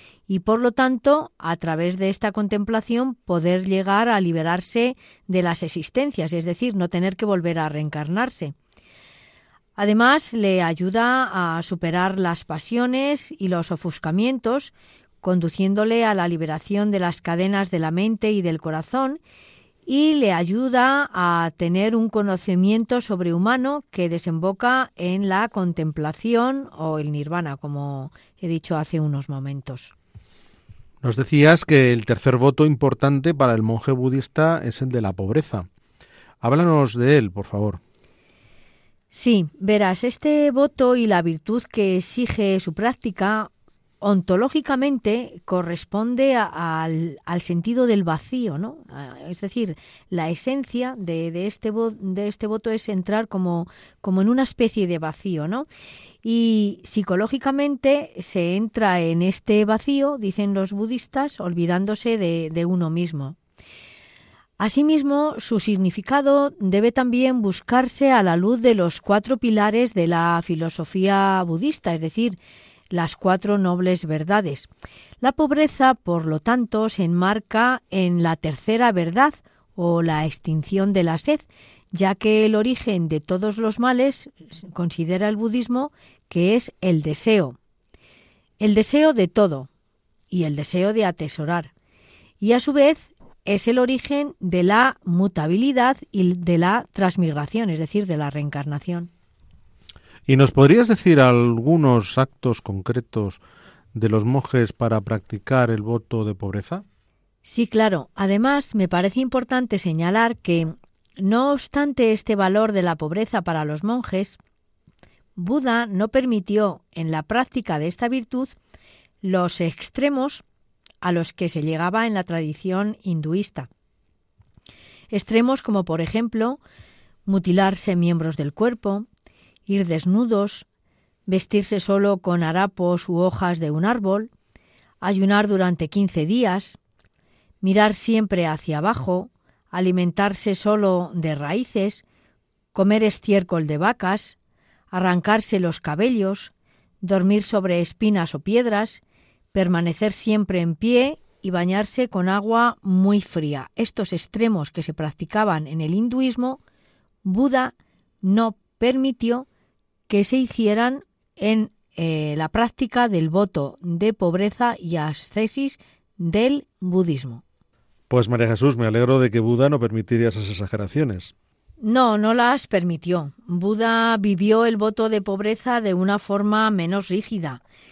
y, por lo tanto, a través de esta contemplación poder llegar a liberarse de las existencias, es decir, no tener que volver a reencarnarse. Además, le ayuda a superar las pasiones y los ofuscamientos, conduciéndole a la liberación de las cadenas de la mente y del corazón y le ayuda a tener un conocimiento sobrehumano que desemboca en la contemplación o el nirvana, como he dicho hace unos momentos. Nos decías que el tercer voto importante para el monje budista es el de la pobreza. Háblanos de él, por favor. Sí, verás, este voto y la virtud que exige su práctica ontológicamente corresponde al, sentido del vacío, ¿no? Es decir, la esencia de, este, de este voto es entrar como, como en una especie de vacío, ¿no? Y psicológicamente se entra en este vacío, dicen los budistas, olvidándose de, de uno mismo. Asimismo, su significado debe también buscarse a la luz de los cuatro pilares de la filosofía budista, es decir, las cuatro nobles verdades. La pobreza, por lo tanto, se enmarca en la tercera verdad o la extinción de la sed, ya que el origen de todos los males considera el budismo que es el deseo. El deseo de todo y el deseo de atesorar. Y a su vez es el origen de la mutabilidad y de la transmigración, es decir, de la reencarnación. ¿Y nos podrías decir algunos actos concretos de los monjes para practicar el voto de pobreza? Sí, claro. Además, me parece importante señalar que, no obstante este valor de la pobreza para los monjes, Buda no permitió en la práctica de esta virtud los extremos a los que se llegaba en la tradición hinduista. Extremos como, por ejemplo, mutilarse miembros del cuerpo, ir desnudos, vestirse solo con harapos u hojas de un árbol, ayunar durante quince días, mirar siempre hacia abajo, alimentarse solo de raíces, comer estiércol de vacas, arrancarse los cabellos, dormir sobre espinas o piedras, permanecer siempre en pie y bañarse con agua muy fría. Estos extremos que se practicaban en el hinduismo, Buda no permitió que se hicieran en eh, la práctica del voto de pobreza y ascesis del budismo. Pues María Jesús, me alegro de que Buda no permitiera esas exageraciones. No, no las permitió. Buda vivió el voto de pobreza de una forma menos rígida